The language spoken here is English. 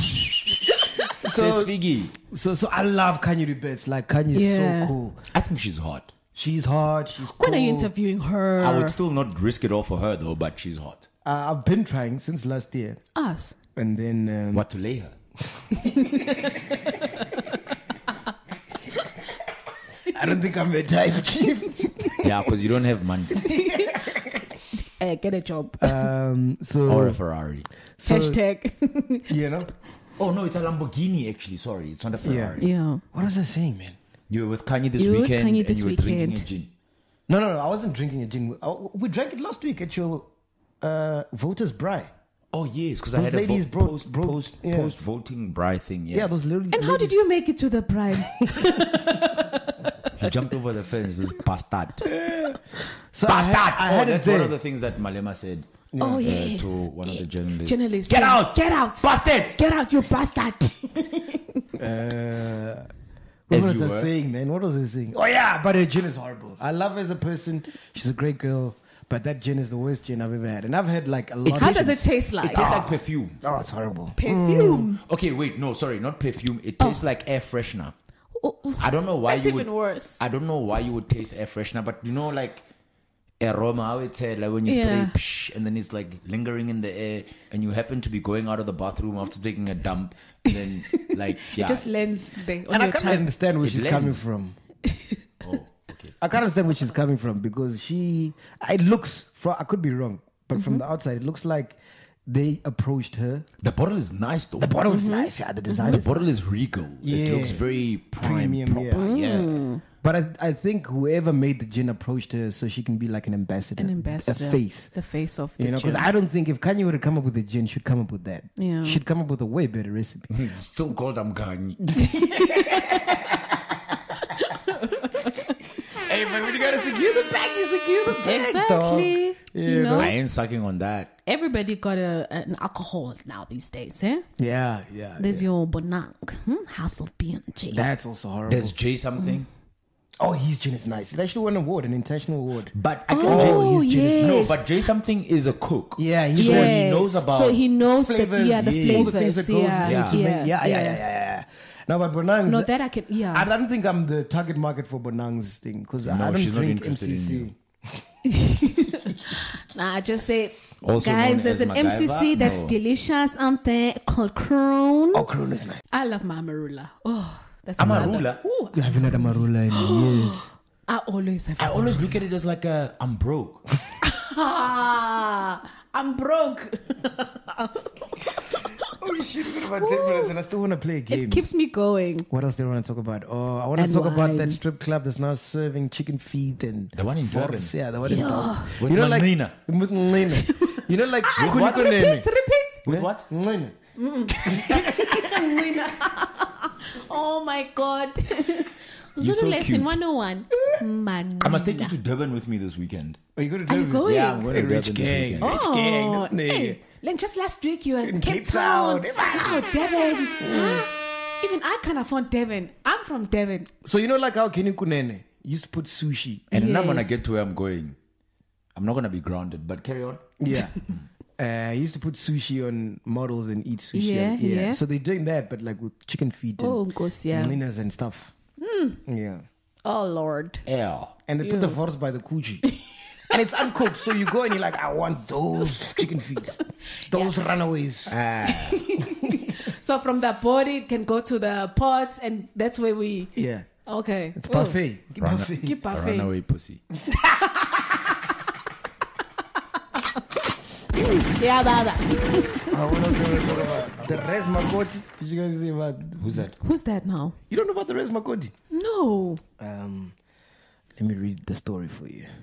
trying. Says Figgy. So, so, so I love Kanye Rebates. Like Kanye's Yeah. so cool. I think she's hot. She's hot. She's cool. When are you interviewing her? I would still not risk it all for her though, but she's hot. Uh, I've been trying since last year, Us. and then um, What to lay her? I don't think I'm a type chief. Yeah, because you don't have money Eh, get a job. Uh, um, so, or a Ferrari. so, Hashtag. you know, Oh no, it's a Lamborghini actually. Sorry, it's not a Ferrari. yeah. what was I saying, man? You were with Kanye this You were with weekend. Kanye and this you were drinking weekend. a gin. No, no, no. I wasn't drinking a gin. I- we drank it last week at your uh, voters' bri. Oh yes, because I Those had a ladies vo- brought- post, brought- post, yeah. post voting bri thing. Yeah, Yeah, those little. And how did you make it to the prime? he jumped over the fence. This bastard, So I bastard. had, I oh, had it that's one there. of the things that Malema said. Oh, uh, yes. to one of the journalists. Journalist. Get yeah. out! Get out! Bastard! Get out, you bastard! Uh, what As was you I were. saying, man? What was I saying? Oh yeah, but her gin is horrible. I love her as a person. She's a great girl, but that gin is the worst gin I've ever had, and I've had like a lot. how of does it Mm. taste like? It tastes like perfume. Oh, it's horrible. perfume. Okay, wait, no, sorry, not perfume. It tastes like air freshener. Oh, oh, I don't know why That's you even would, worse. I don't know why you would taste air freshener, but you know, like aroma, how it's like when you Yeah. spray, psh, and then it's like lingering in the air, and you happen to be going out of the bathroom after taking a dump, and then like yeah, It just lands there on And I your can't tongue. understand where It she's lands. coming from. oh, okay. I can't understand where she's coming from because she. It looks. From, I could be wrong, but Mm-hmm. from the outside, it looks like they approached her. The bottle is nice though. The bottle is Mm-hmm. nice. Yeah, the design The is. bottle is regal. It Yeah. looks very prime Premium, yeah. proper. Yeah. Mm. But I, I think whoever made the gin approached her so she can be like an ambassador, An ambassador. a face. The face of the You know, because gym. I don't think if Kanye would have come up with a gin, should come up with that. Yeah. Should come up with a way better recipe. It's still called Amgani. hey, but when you gotta secure the bag, you secure the bag. Exactly. you know, I ain't sucking on that. everybody got a, an alcohol now these days, eh? Yeah, yeah. There's your Bonang, hmm? House of B&J. That's also horrible. There's J something. Oh, his gin is nice. It actually won an award, an international award. But I Oh, can Jay, his gin is no, yes. but Jay something is a cook. Yeah, he's so a- he knows about. So he knows the flavors, yeah, the yeah. All the things flavors. that goes yeah, into ma- yeah, yeah, yeah, yeah, yeah, yeah. No, but Bonang's. No, that I can. Yeah, I don't think I'm the target market for Bonang's thing because I No, don't she's not drink interested in MCC. you. Nah, I just say, Also guys, known there's as an MCC MacGyver? that's No. delicious out there called Crown. Oh, Corona is nice. I love my Amarula. Oh, that's Amarula? another- Ooh, You haven't had a marula in years. I always have. I always look at it as like a I'm broke. Ah, I'm broke. oh shit! It's about ten minutes, and I still want to play a game. it keeps me going. What else do I want to talk about? Oh, I want to And talk about wine. that strip club that's now serving chicken feet and The one in forks. Durban. Yeah, the one in Durban. With Manina. with Manina. You know, like With what? Repeat, repeat. With what? Manina. Oh my God. You're Zulu so lesson cute. 101. Man. I must take you to Durban with me this weekend. Are Oh, you going to Are you Durban? going? Yeah, I'm going to Durban this weekend. Oh, gang, this nigga. hey, like just last week you were in In Cape, Cape Town. Town. Wow, Devon. Huh? Even I can't afford Devon. I'm from Devon. So you know, like how Kenny Kunene used to put sushi. And then I'm gonna Yes. get to where I'm going. I'm not gonna be grounded, but carry on. Yeah. Uh, he used to put sushi on models and eat sushi. Yeah, and- yeah. So they're doing that, but like with chicken feet and Oh, Nkosi, yeah. melinas and stuff. Yeah. Oh, Lord. L. And they put the force by the kuji. and it's uncooked. So you go and you're like, I want those chicken feet, those runaways. So from the body, it can go to the pots, and that's where we. Yeah. Okay. It's Ooh. buffet. Run- Buffet. Oh. Keep A buffet. runaway pussy. Yeah, Baba. I want to talk about the res makoti. Did you guys see about who's that? Who's that now? You don't know about the res makoti? No. Um, let me read the story for you.